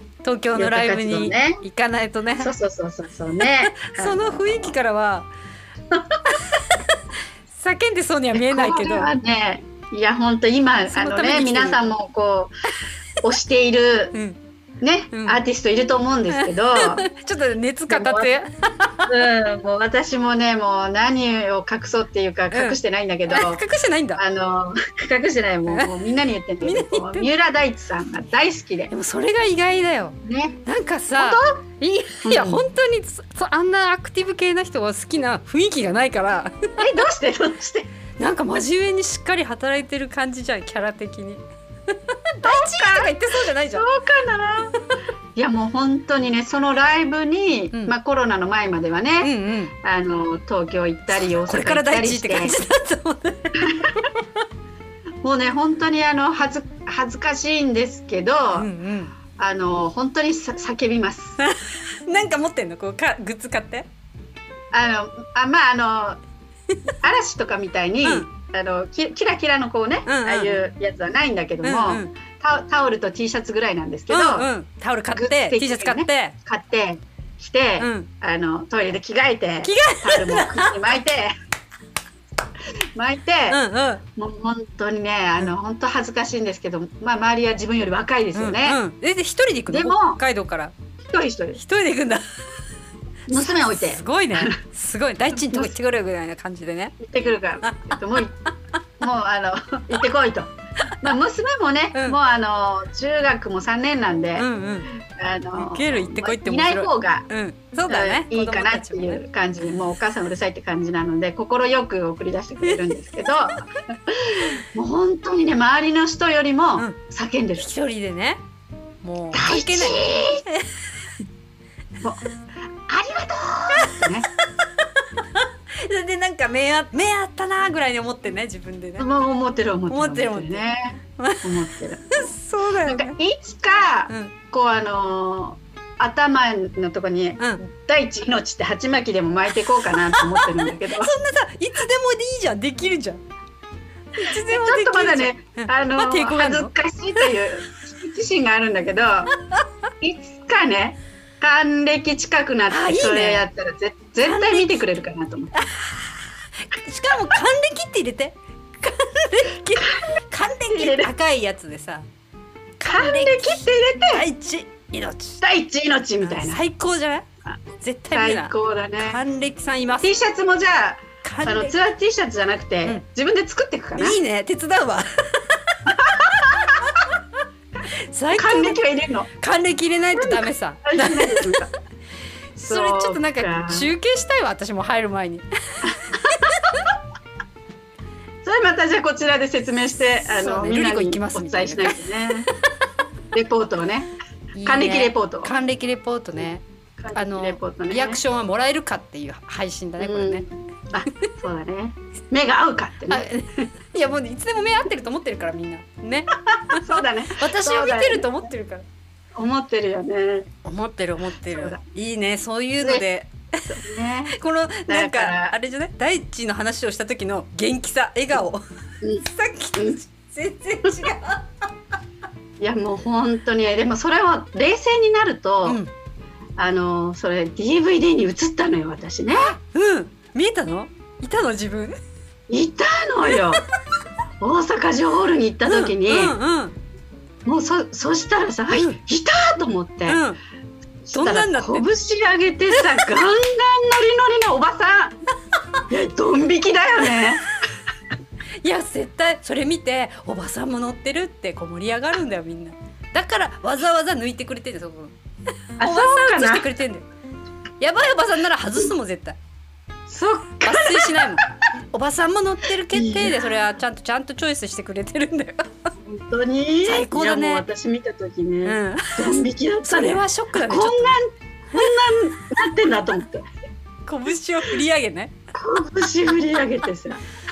東京のライブに余暇活動ね行かないとねそうそうそうそうそうね その雰囲気から は叫んでそうには見えないけこどれはねいや本当今そあののためねに来てる皆さんもこう推しているうん、ね、うんアーティストいると思うんです けど、ちょっと熱語ってうん、もう私もねもう何を隠そうっていうかん隠してないんだけど、あ隠してないんだあの 隠してないもうもうみんなに言ってんだけどこう三浦大知さんが大好きででもそれが意外だよねなんかさいやいやうん本当にそそあんなアクティブ系な人は好きな雰囲気がないから えどうしてどうしてなんか真面目にしっかり働いてる感じじゃんキャラ的に大地とか言ってそうじゃないじゃんそうかないやもう本当にねそのライブに、うんまあコロナの前まではうんね、うんあの東京行ったり大これ阪か行らった大り地っしてて感じだと思うもうね本当にあの恥ず恥ずかしいんですけど、うんあの本当にさ叫びます。 うんなんか持ってんのこうかグッズ買ってあのあまああの嵐とかみたいに、うんあのきキラキラのこうね、うんうんああいうやつはないんだけどうんうも、んうんタタオルと T シャツぐらいなんですけど、うんタオル買っグッてズ T シャツ買って買ってきて、うんあのトイレで着替えて着替タオルも口に巻いて 巻いて、うんうんもう本当にねあの本当恥ずかしいんですけど、まあ、周りは自分より若いですようね、んうんえで一人で行くのでも北海道から一人一人一人で行くんだ娘置いてすごいねすごい大地んとこ行ってくるぐらいな感じでね行ってくる から、えっともういもうあの行ってこいと。まあ娘もね、うんもうあの中学も三年なんで、うんうんあのウケる行ってこいってい面な白いい方が。うんそうだねうんいいかなって子供たちもいねう感じで、もうお母さんうるさいって感じなので快く送り出してくれるんですけど もう本当にね周りの人よりもうん叫んでる一人でねもう大関地係ないもうありがとうってねそれでなんか目あ目あったなーぐらいに思ってね自分でね もう思ってる思ってる思ってるね思思ってるそうだなよんかねいつかうんこうあのー頭のとこにうん「大地命」って鉢巻きでも巻いていこうかなと思ってるんだ けどちょさいつでもいいじゃんできるじゃんいつでもっできるじゃんとまだね、うんあのまあー抵抗があ恥るずのかしいという自信があるんだけどいつかね還暦近くなっあいていねそれやったらぜ絶対見てくれるかなと思ってしかも還暦って入れて還暦還暦高いやつでさ還暦って入れて第一命大地命みたいな最高じゃないあ絶対見る最な高だね還暦さんいます T シャツもじゃあ還あの暦ツアー T シャツじゃなくて、うん自分で作っていくかないいね手伝う わ最高還暦は入れるの還暦入れないとダメさ入れないですかそれちょっとなんそうかか中継したいわ私も入る前にそれまたじゃあこちらで説明してあそうの、ねみんなルリコに行きますおみた伝えいしなないとね レポートをね還暦レーポートをト還暦レポートねあの還暦レポートねリアクションはもらえるかっていう配信だねこれね、あそうだね目が合うかってあねいやもういつでも目合ってると思ってるからみんなねそうだね私を見てると思ってるから、思ってるよね思ってる思ってそうるだいいねそういうのでねこのなんだからかあれじゃない第一の話をした時の元気さ笑顔さっきとうん全然違う、いやもう本当にでもそれを冷静になると、うん、あのそれ DVD に映ったのよ私ねうん、見えたのいたの自分いたの よ大阪城ホールに行った時に、うんうんうんもうそそしたらさ、あいうんいたと思って、うんどんなんだってそしたら拳上げてさガンガンノリノリのおばさんい やドン引きだよねいや絶対それ見ておばさんも乗ってるってこう盛り上がるんだよみんなだからわざわざ抜いてくれてんだよそこおあそばさうかん映してなくれてんだよやばいおばさんなら外すもん絶対そっ抜か粋しない もんおばさんも乗ってる決定いやでそれはちゃんとちゃんとチョイスしてくれてるんだよ、本当に最高だねいやもう私見た時うね、ん、ドン引きだったそれねはショックだねこちんょなっこんなんなってんだと思ってと拳を振り上げね拳振り上げてさ、